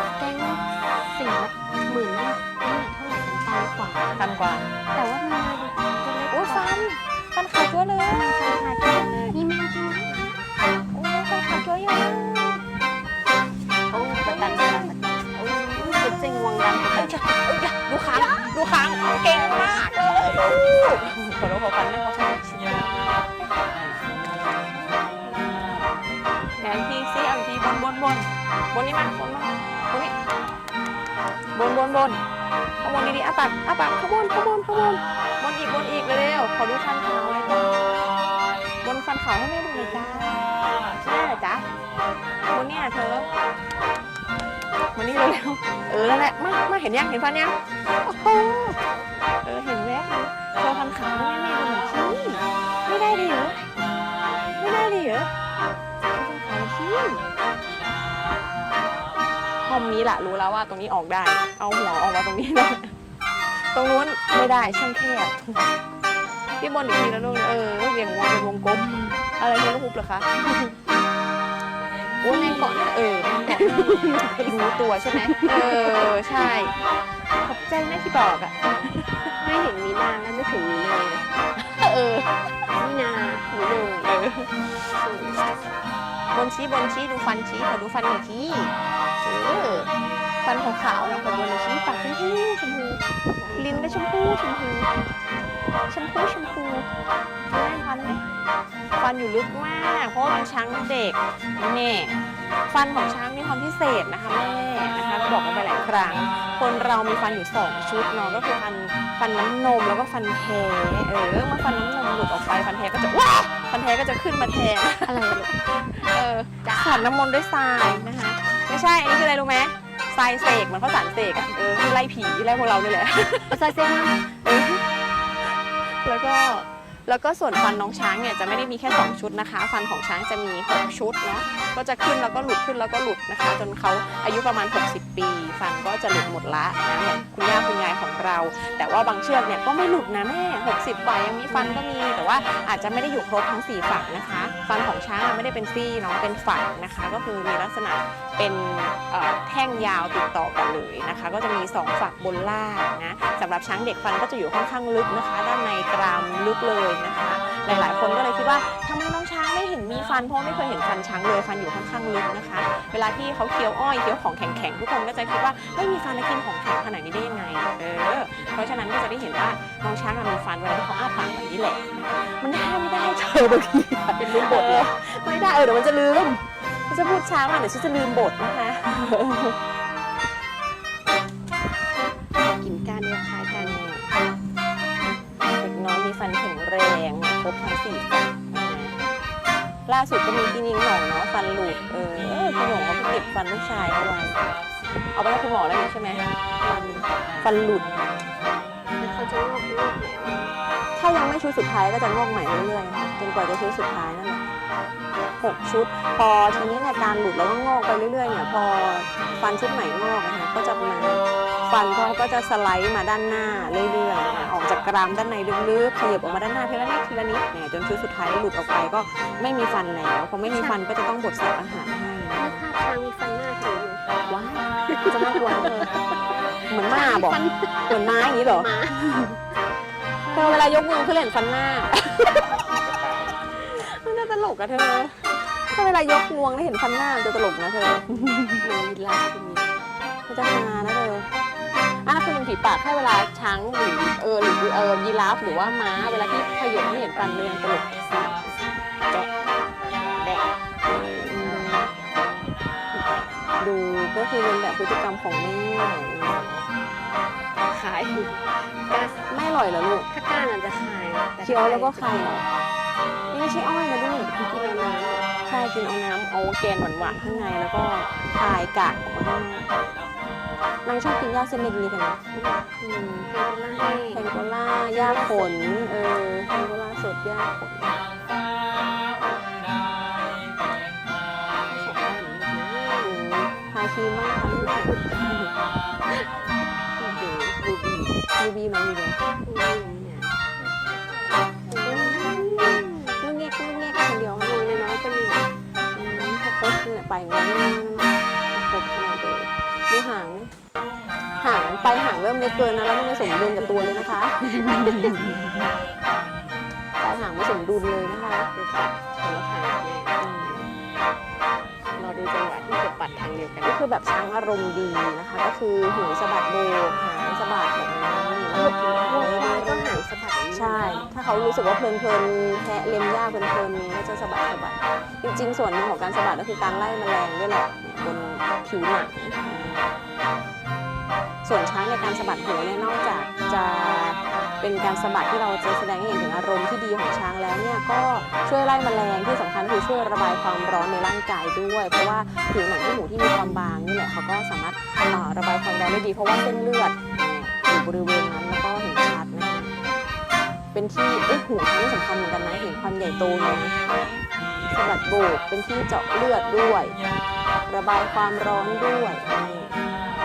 แกงสี่ละหมื่นนี่นี่เท่าไหร่กันตันกว่า ตันกว่า แต่ว่ามันมาดู ฟันขาวจั๊วเลย นี่แมวจริงไหมโอ้ยฟันขาวจั๊วยังโอ้ประตันประตันโอ้สุดเจงวงดังเอ้ยจ้ะเอ้ยจ้ะดูค้างดูค้างเก่งมากเลยขอโทษขอฟันไม่เขาใช่แหนทีซิเอาอีกทีบนบนบนบนนี่มาบนมาบนนี่บนบนบนข้างบนดีๆอาปากอาปากข้างบนข้างบนข้างบนบน นอีกเร็วขอดูฟันขาวเลยจ้ะบนฟันขาวให้แม่ดูหน่อยจ้าใช่เหรอจ๊ะบนเนี่ยเธอวันนี้เร็วๆเออแล้วแหละมามาเห็นยังเห็นฟันยังโอ้โหเออเห็นแวบเลยโชว์ฟันขาวให้แม่ดูหน่อยสิไม่ได้ดิเหรอไม่ได้ดิเหรอโชว์ฟันขาวสิห้องนี้แหละรู้แล้วว่าตรงนี้ออกได้ เอาหัวออกมาตรงนี้นะ ตรงนู้นไม่ได้ช่างแคบพี่บอลอีกทีนะลูกนะเออลูกเรียงวงเป็นวงกลมอะไรเลูก็ฮุบเหรอคะโอ้ยแมงเกาะเออเกาะรู้ตัวใช่ไหมเออใช่ ขอบใจแม่ที่บอกอะไม่เห็นมีนางแล้วนึกถึงมีเลยเออมีนาหนูเนยเออบนชี้บนชี้ดูฟันชี้ขอดูฟันหน่อยทีเออ ฟันขาวๆนะขอบนหน่อยชี้ปากชมพูชมพูลิ้นก็ชมพูชมพูชมพูชมพูแม่ฟันไหมฟันอยู่ลึกมาก เพราะว่าเป็นช้างเด็กแม่ฟันของช้างมีความพิเศษนะคะแม่นะคะเราบอกกันไปหลายครั้ง คนเรามีฟันอยู่สองชุดเนาะก็คือฟันฟันน้ำนมแล้วก็ฟันแท้เออเมื่อฟันน้ำนมหลุดออกไปฟันแท้ก็จะว้าฟันแท้ก็จะขึ้นมาแทนอะไรอะลูกเออสาดน้ำมนต์ด้วยทรายนะคะไม่ใช่อันนี้คืออะไรรู้ไหม ทรายเสกเหมือนข้าวสารเสกอะเออคือไล่ผีไล่พวกเรานี่แหละเอาใส่เส้นมาเออแล้วก็ แล้วก็ส่วนฟันน้องช้างเนี่ยจะไม่ได้มีแค่ 2 ชุดนะคะ ฟันของช้างจะมี 6 ชุดเนาะก็จะขึ้นแล้วก็หลุดขึ้นแล้วก็หลุดนะคะ จนเขาอายุประมาณ 60 ปี ฟันก็จะหลุดหมดละนะเหมือนคุณย่าคุณยายของเรา แต่ว่าบางเชือกเนี่ยก็ไม่หลุดนะแม่ 60กว่ายังมีฟันก็มี แต่ว่าอาจจะไม่ได้อยู่ครบทั้ง 4 ฝักนะคะ ฟันของช้างไม่ได้เป็นซี่เนาะเป็นฝักนะคะ ก็คือมีลักษณะเป็นแท่งยาวติดต่อกันเลยนะคะ ก็จะมี 2 ฝักบนล่างนะสำหรับช้างเด็กฟันก็จะอยู่ค่อนข้างลึกนะคะ ด้านในกรามลึกเลยนะคะ หลายๆ คนก็เลยคิดว่าทำไมน้องช้างไม่เห็นมีฟัน เพราะไม่เคยเห็นฟันช้างเลยฟันอยู่ค่อนข้างลึกนะคะ เวลาที่เขาเคี้ยวอ้อยเคี้ยวของแข็งๆทุกคนก็จะคิดว่าไม่มีฟันแล้วกินของแข็งขนาดนี้ได้ยังไงเออเพราะฉะนั้นก็จะได้เห็นว่าน้องช้างอะมีฟันเวลาที่เขาอ้าปากแบบนี้แหละ มันได้ไม่ได้เธอบางทีอะเป็นลืมบทเลยไม่ได้เออเดี๋ยวมันจะลืมฉันจะพูดช้ามาเดี๋ยวฉันจะลืมบทนะคะกินก้านเดียวคล้ายกัน ฟันแข็งแรงครบทั้งสี่ฟันนะคะล่าสุดก็มีพี่นิ้งหน่องเนาะฟันหลุดเออคุณหน่องเขาไปเก็บฟันลูกชายเอาไว้เอาไปให้คุณหมอแล้วนี่ใช่ไหมฟันฟันหลุดแล้วเขาจะงอกงอกไหนวะถ้ายังไม่ชุดสุดท้ายก็จะงอกใหม่เรื่อยๆค่ะจนกว่าจะชุดสุดท้ายนั่นแหละหกชุด พอทีนี้เนี่ยการหลุดแล้วก็งอกไปเรื่อยๆเนี่ยพอฟันชุดใหม่งอกนะคะก็จะมา ฟันเขาก็จะสไลด์มาด้านหน้าเรื่อยๆนะคะออกจากกรามด้านในลึกๆขยับออกมาด้านหน้าทีละนิดทีละนิดเนี่ยจนชุดสุดท้ายหลุดออกไปก็ไม่มีฟันแล้วพอไม่มีฟันก็จะต้องบดเสบอาหารให้นึกภาพช้างมีฟันหน้าถืออยู่ว้าวจะน่ากลัวนะเธอเหมือนหมาบอกฟันเหมือนม้าอย่างนี้เหรอหมาเธอเวลายกมือขึ้นเห็นฟันหน้ามันน่าตลกอะเธอถ้าเวลายกงวงได้เห็นฟันหน้ามันจะตลกนะเธอเหมือนยีราฟอย่างนี้มันจะฮานะเธอ อันนั้นคือมันผีปากแค่เวลาช้างหรือเออหรือเออยีราฟหรือว่าม้า เวลาที่ขยับไม่เห็นฟันเลยยังตลกแดะแดะดูก็คือเป็นแบบพฤติกรรมของแม่ขายก้าไม่อร่อยเหรอลูกถ้าก้านอาจจะขายเคี้ยวแล้วก็คายนี่ไม่ใช่อ้อยนะลูกกินเอาน้ำใช่กินเอาน้ำเอาแกนหวานๆข้างในแล้วก็คายกากออกมาข้างนอก นางชอบกินหญ้าเส้นเล็กนี้กันนะอืมให้แพเป็นงล่างให้โกล่าหญ้าขนเออแพงโกล่าสดหญ้าขนสองด้านนะอืมทาครีมบ้างคะลูกโอ้โหดูดีรูบี้น้องมีเลยอืมเนี่ยลูกเงี้ยลูกเงี้ยคนเดียวมองน้อยๆก็มีอืมถ้าครบเนี่ยไปงั้น ไปหางเริ่มเล็กเกินนะแล้วไม่สมดุลกับตัวเลยนะคะปลายหางไม่สมดุลเลยนะคะเดี๋ยวปัดคนละทางแน่อืมรอดูจังหวะที่จะปัดทางเดียวกันก็คือแบบช้างอารมณ์ดีนะคะ ก็คือหูสะบัดโบกหางสะบัดแบบนี้แล้วก็พวกควายก็หางสะบัดอย่างนี้ใช่ ถ้าเขารู้สึกว่าเพลินเพลินๆแทะเล็มหญ้าเพลินเพลินๆก็จะสะบัดสะบัดจริงๆ ส่วนหนึ่งของการสะบัดก็คือการไล่แมลงด้วยแหละบนผิวหนัง ส่วนช้างในการสะบัดหูเนี่ยนอกจากจะเป็นการสะบัดที่เราจะแสดงให้เห็นถึงอารมณ์ที่ดีของช้างแล้วเนี่ยก็ช่วยไล่แมลงที่สำคัญคือช่วยระบายความร้อนในร่างกายด้วย เพราะว่าผิวหนังที่หูที่มีความบางนี่แหละเขาก็สามารถระบายความร้อนได้ดีเพราะว่าเส้นเลือดอยู่บริเวณนั้นแล้วก็เห็นชัดนะคะเป็นที่เอ้หูช้างนี่สำคัญเหมือนกันนะเห็นความใหญ่โตเลยสะบัดโบกเป็นที่เจาะเลือดด้วย ระบายความร้อนด้วยนี่